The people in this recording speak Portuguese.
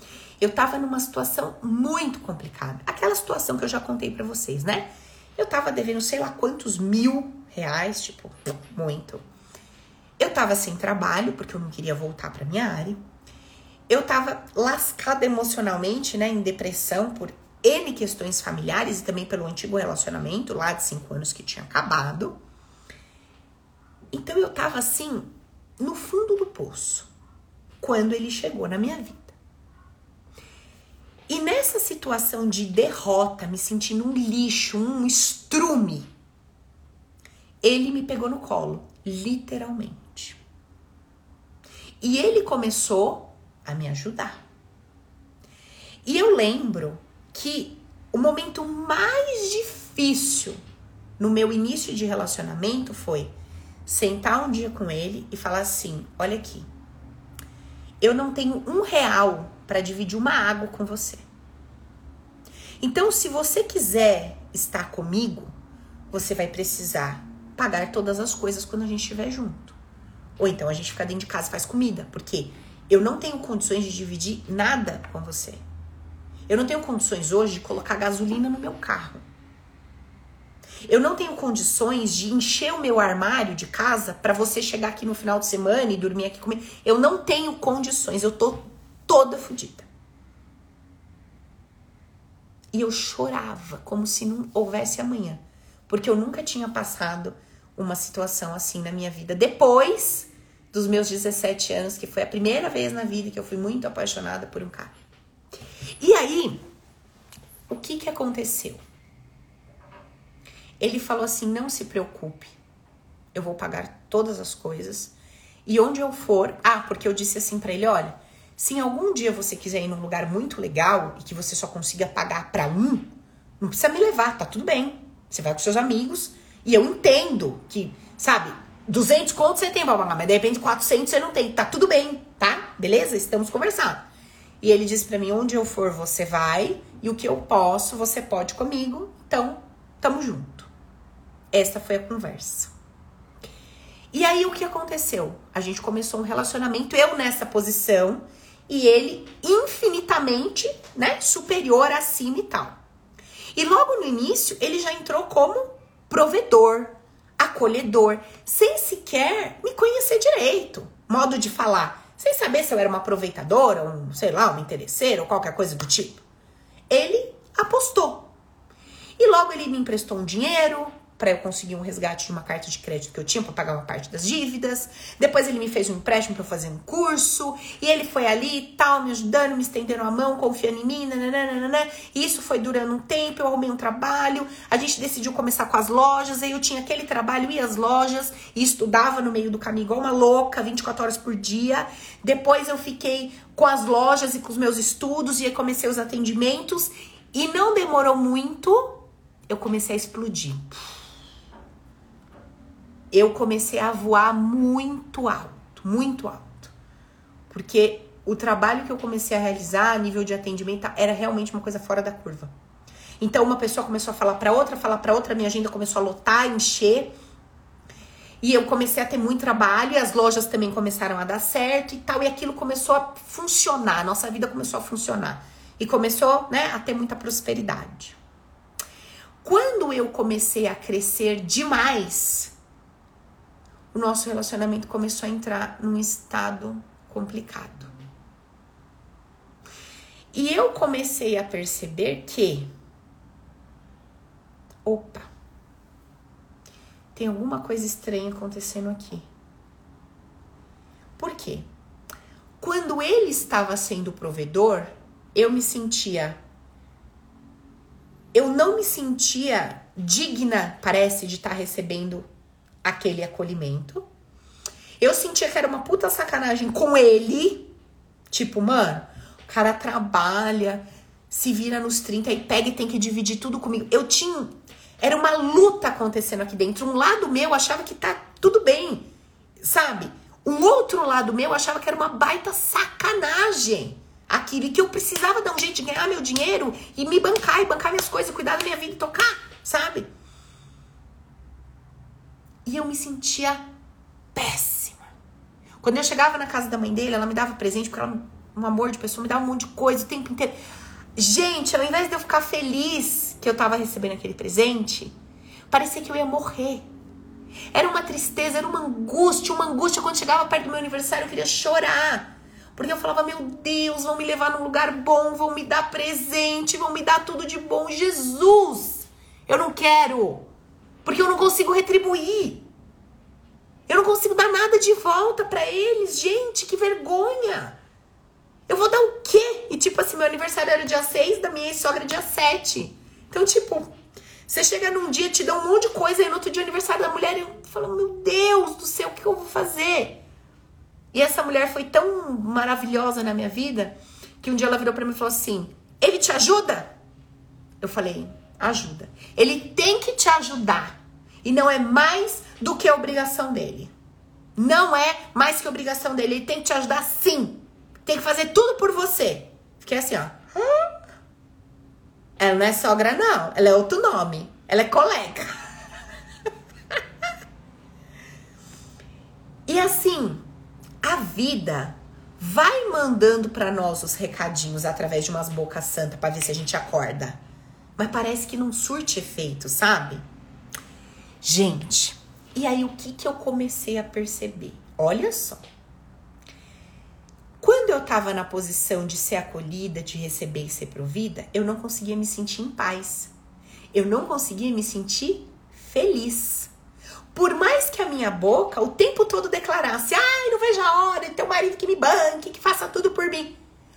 eu tava numa situação muito complicada. Aquela situação que eu já contei para vocês, né? Eu tava devendo sei lá quantos mil reais, tipo, muito. Eu tava sem trabalho, porque eu não queria voltar pra minha área. Eu tava lascada emocionalmente, né, em depressão por N questões familiares e também pelo antigo relacionamento lá de cinco anos que tinha acabado. Então eu tava assim, no fundo do poço, quando ele chegou na minha vida. E nessa situação de derrota, me sentindo um lixo, um estrume, ele me pegou no colo, literalmente. E ele começou a me ajudar. E eu lembro que o momento mais difícil no meu início de relacionamento foi sentar um dia com ele e falar assim: olha aqui, eu não tenho um real para dividir uma água com você. Então, se você quiser estar comigo, você vai precisar pagar todas as coisas quando a gente estiver junto. Ou então a gente fica dentro de casa e faz comida, porque eu não tenho condições de dividir nada com você. Eu não tenho condições hoje de colocar gasolina no meu carro. Eu não tenho condições de encher o meu armário de casa para você chegar aqui no final de semana e dormir aqui comigo. Eu não tenho condições, eu tô toda fodida. E eu chorava como se não houvesse amanhã, porque eu nunca tinha passado uma situação assim na minha vida. Depois dos meus 17 anos, que foi a primeira vez na vida que eu fui muito apaixonada por um cara. E aí, o que que aconteceu? Ele falou assim: "Não se preocupe. Eu vou pagar todas as coisas. E onde eu for, ah, porque eu disse assim para ele, olha, se algum dia você quiser ir num lugar muito legal e que você só consiga pagar para um, não precisa me levar, tá tudo bem. Você vai com seus amigos e eu entendo que, sabe, 200 contos você tem pra pagar, mas de repente 400 você não tem. Tá tudo bem, tá? Beleza? Estamos conversando. E ele disse para mim: onde eu for, você vai, e o que eu posso, você pode comigo. Então, tamo junto. Essa foi a conversa. E aí o que aconteceu? A gente começou um relacionamento, eu nessa posição, e ele infinitamente, né, superior acima e tal. E logo no início, ele já entrou como provedor, acolhedor, sem sequer me conhecer direito. Modo de falar, sem saber se eu era uma aproveitadora, um, sei lá, uma interesseira ou qualquer coisa do tipo. Ele apostou. E logo ele me emprestou um dinheiro, para eu conseguir um resgate de uma carta de crédito que eu tinha para pagar uma parte das dívidas. Depois ele me fez um empréstimo para fazer um curso, e ele foi ali e tal, me ajudando, me estendendo a mão, confiando em mim, nananana. E isso foi durando um tempo, eu arrumei um trabalho, a gente decidiu começar com as lojas, aí eu tinha aquele trabalho e as lojas, e estudava no meio do caminho igual uma louca, 24 horas por dia. Depois eu fiquei com as lojas e com os meus estudos, e aí comecei os atendimentos, e não demorou muito, eu comecei a explodir eu comecei a voar muito alto, muito alto. Porque o trabalho que eu comecei a realizar a nível de atendimento era realmente uma coisa fora da curva. Então uma pessoa começou a falar para outra, falar para outra, minha agenda começou a lotar, encher. E eu comecei a ter muito trabalho e as lojas também começaram a dar certo e tal, e aquilo começou a funcionar, nossa vida começou a funcionar. E começou, né, a ter muita prosperidade. Quando eu comecei a crescer demais, o nosso relacionamento começou a entrar num estado complicado. E eu comecei a perceber que, opa, tem alguma coisa estranha acontecendo aqui. Por quê? Quando ele estava sendo provedor, eu me sentia. Eu não me sentia digna, parece, de estar recebendo aquele acolhimento. Eu sentia que era uma puta sacanagem com ele. Tipo, mano, o cara trabalha, se vira nos 30 e pega e tem que dividir tudo comigo. Eu tinha. Era uma luta acontecendo aqui dentro. Um lado meu achava que tá tudo bem, sabe? Um outro lado meu achava que era uma baita sacanagem. Aquilo que eu precisava dar um jeito de ganhar meu dinheiro e me bancar e bancar minhas coisas, cuidar da minha vida e tocar, sabe? E eu me sentia péssima. Quando eu chegava na casa da mãe dele, ela me dava presente, porque ela um amor de pessoa, me dava um monte de coisa o tempo inteiro. Gente, ao invés de eu ficar feliz que eu tava recebendo aquele presente, parecia que eu ia morrer. Era uma tristeza, era uma angústia, uma angústia. Quando chegava perto do meu aniversário, eu queria chorar. Porque eu falava, meu Deus, vão me levar num lugar bom, vão me dar presente, vão me dar tudo de bom. Jesus, eu não quero. Porque eu não consigo retribuir. Eu não consigo dar nada de volta para eles. Gente, que vergonha. Eu vou dar o quê? E tipo assim, meu aniversário era dia 6, da minha sogra dia 7. Então, tipo, você chega num dia, te dá um monte de coisa, e no outro dia aniversário da mulher, eu falo, meu Deus do céu, o que eu vou fazer? E essa mulher foi tão maravilhosa na minha vida, que um dia ela virou para mim e falou assim: Ele te ajuda? Eu falei: Ajuda. Ele tem que te ajudar. E não é mais do que obrigação dele. Não é mais que obrigação dele. Ele tem que te ajudar sim. Tem que fazer tudo por você. Fiquei assim, ó. Ela não é sogra, não. Ela é outro nome. Ela é colega. e assim, a vida vai mandando para nós os recadinhos através de umas bocas santas para ver se a gente acorda. Mas parece que não surte efeito, sabe? Gente, e aí o que, que eu comecei a perceber? Olha só. Quando eu estava na posição de ser acolhida, de receber e ser provida, eu não conseguia me sentir em paz. Eu não conseguia me sentir feliz. Por mais que a minha boca o tempo todo declarasse: ai, não vejo a hora de ter um marido que me banque, que faça tudo por mim.